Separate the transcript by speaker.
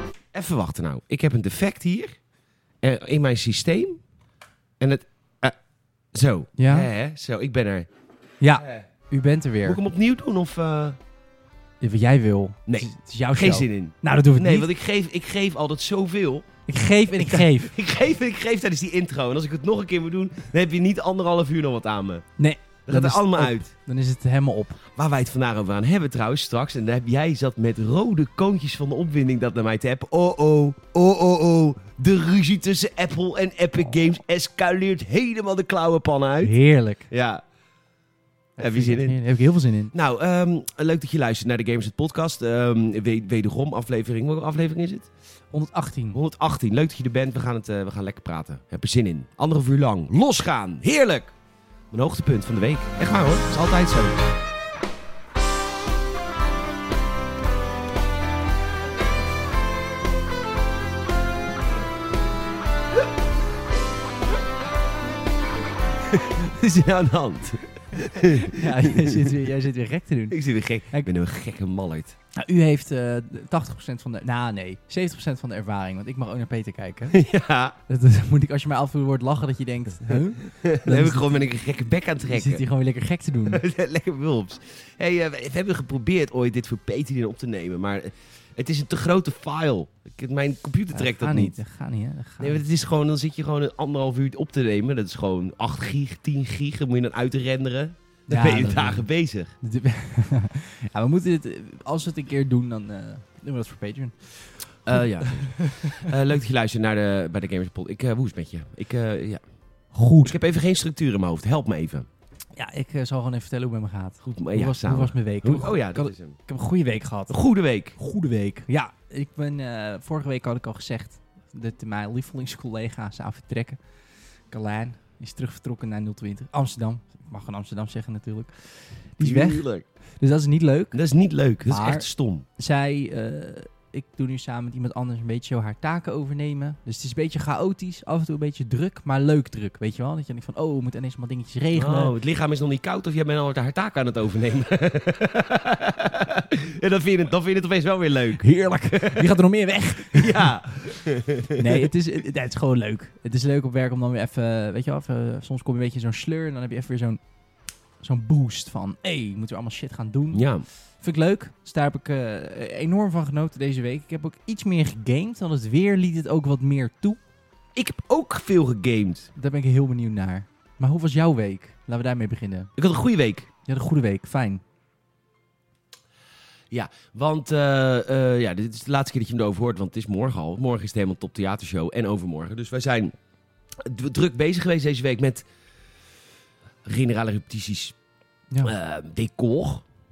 Speaker 1: Even wachten nou. Ik heb een defect hier. eh, in mijn systeem. En het... eh, zo.
Speaker 2: Ja?
Speaker 1: Hè, hè? Zo, ik ben er.
Speaker 2: Ja,
Speaker 1: Eh,
Speaker 2: u bent er
Speaker 1: Moet ik
Speaker 2: weer.
Speaker 1: hem opnieuw doen of... eh,
Speaker 2: Ja, Wat jij wil.
Speaker 1: Nee.
Speaker 2: Het is, het is jouw
Speaker 1: geen
Speaker 2: show.
Speaker 1: zin in.
Speaker 2: Nou, dat doen we
Speaker 1: Nee,
Speaker 2: niet.
Speaker 1: want ik geef, ik geef altijd zoveel.
Speaker 2: Ik geef en ik geef.
Speaker 1: Ik geef en ik geef tijdens die intro. En als ik het nog een keer moet doen, dan heb je niet anderhalf uur nog wat aan me.
Speaker 2: Nee.
Speaker 1: Dat gaat
Speaker 2: is
Speaker 1: er
Speaker 2: het
Speaker 1: allemaal
Speaker 2: op.
Speaker 1: uit.
Speaker 2: Dan is het helemaal op.
Speaker 1: Waar wij het vandaag over aan hebben trouwens straks. En daar heb jij zat met rode koontjes van de opwinding dat naar mij te appen. Oh oh, oh oh oh. De ruzie tussen Apple en Epic Games escaleert helemaal de klauwenpan uit.
Speaker 2: Heerlijk.
Speaker 1: Ja. Heb je
Speaker 2: Vind
Speaker 1: zin
Speaker 2: ik-
Speaker 1: in?
Speaker 2: Daar heb ik heel veel zin in.
Speaker 1: Nou, ehm, leuk dat je luistert naar de Gamers het Podcast. Ehm, we- wederom aflevering. Welke aflevering is het?
Speaker 2: 118.
Speaker 1: 118. Leuk dat je er bent. We gaan, het, eh, we gaan lekker praten. We hebben zin in. Anderhalf uur lang. Losgaan. Heerlijk. Mijn hoogtepunt van de week. Echt waar hoor. is altijd zo. Wat is er nou aan de hand?
Speaker 2: Ja, jij zit weer, jij zit weer gek te doen.
Speaker 1: Ik zit weer gek. Ik
Speaker 2: Ik-
Speaker 1: ben een gekke mallert.
Speaker 2: Nou, u heeft eh 80% van de... Nou, nee. 70% van de ervaring. Want ik mag ook naar Peter kijken.
Speaker 1: Ja,
Speaker 2: dat, dat moet ik, als je mij af en toe hoort lachen, dat je denkt... Huh?
Speaker 1: dan heb ik gewoon ben ik een gekke bek aan het
Speaker 2: Je
Speaker 1: trekken.
Speaker 2: zit hier gewoon weer lekker gek te doen.
Speaker 1: Lekker wulps. Hey, eh, we we hebben geprobeerd ooit dit voor Patreon op te nemen, maar eh, het is een te grote file. Ik- Mijn computer trekt
Speaker 2: Ja,
Speaker 1: dat
Speaker 2: gaat
Speaker 1: niet.
Speaker 2: Dat gaat niet, hè. Dat gaat
Speaker 1: Nee, want
Speaker 2: niet.
Speaker 1: het is gewoon, dan zit je gewoon een anderhalf uur op te nemen. Dat is gewoon 8 gig, 10 gig. Dat moet je dan uitrenderen. Dan
Speaker 2: Ja,
Speaker 1: ben je
Speaker 2: dat-
Speaker 1: dagen bezig.
Speaker 2: ja, we moeten dit... eh, Als we het een keer doen, dan eh, doen we dat voor Patreon.
Speaker 1: Eh, ja. Eh, leuk dat je luistert naar de, bij de Gamers Pod. Ik, eh hoe is het met je? Ik, eh, ja.
Speaker 2: Goed.
Speaker 1: ik heb even geen structuur in mijn hoofd. Help me even.
Speaker 2: Ja, ik eh, zal gewoon even vertellen hoe het met me gaat.
Speaker 1: Goed, maar
Speaker 2: hoe,
Speaker 1: ja,
Speaker 2: was, hoe
Speaker 1: samen.
Speaker 2: was mijn week?
Speaker 1: Hoe- oh ja,
Speaker 2: ik, had,
Speaker 1: dat
Speaker 2: ik
Speaker 1: is hem.
Speaker 2: heb een goede week gehad.
Speaker 1: Goede week.
Speaker 2: Goede week. Ja, ik ben, eh, vorige week had ik al gezegd dat mijn lievelingscollega zou vertrekken. Carlijn is terug vertrokken naar 020. Amsterdam. Ik mag gewoon Amsterdam zeggen natuurlijk. Die is weg.
Speaker 1: Tuurlijk.
Speaker 2: Dus dat is niet leuk.
Speaker 1: Dat is niet leuk. Dat is
Speaker 2: Maar-
Speaker 1: echt stom.
Speaker 2: Zij, eh, ik doe nu samen met iemand anders een beetje zo haar taken overnemen. Dus het is een beetje chaotisch. Af en toe een beetje druk, maar leuk druk. Weet je wel? Dat je denkt van, oh, we moeten ineens maar dingetjes regelen.
Speaker 1: Oh, het lichaam is nog niet koud of jij bent al haar taak aan het overnemen. en dan vind, je het, dan vind je het opeens wel weer leuk.
Speaker 2: Heerlijk. Wie gaat er nog meer weg?
Speaker 1: ja.
Speaker 2: Nee, het is, het, het is gewoon leuk. Het is leuk op werk om dan weer even, weet je wel, even- eh, soms kom je een beetje in zo'n sleur en dan heb je even weer zo'n zo'n boost van, hé, hey, moeten we allemaal shit gaan doen.
Speaker 1: Ja.
Speaker 2: Vind ik leuk. Dus daar heb ik eh, enorm van genoten deze week. Ik heb ook iets meer gegamed, want het weer liet het ook wat meer toe.
Speaker 1: Ik heb ook veel gegamed.
Speaker 2: Daar ben ik heel benieuwd naar. Maar hoe was jouw week? Laten we daarmee beginnen.
Speaker 1: Ik had een goede week.
Speaker 2: Ja, de goede week. Fijn.
Speaker 1: Want eh, eh, ja, dit is de laatste keer dat je me erover hoort, want het is morgen al. Morgen is het helemaal top theatershow en overmorgen. Dus wij zijn d- druk bezig geweest deze week met generale repetities.
Speaker 2: Ja.
Speaker 1: Eh, decor.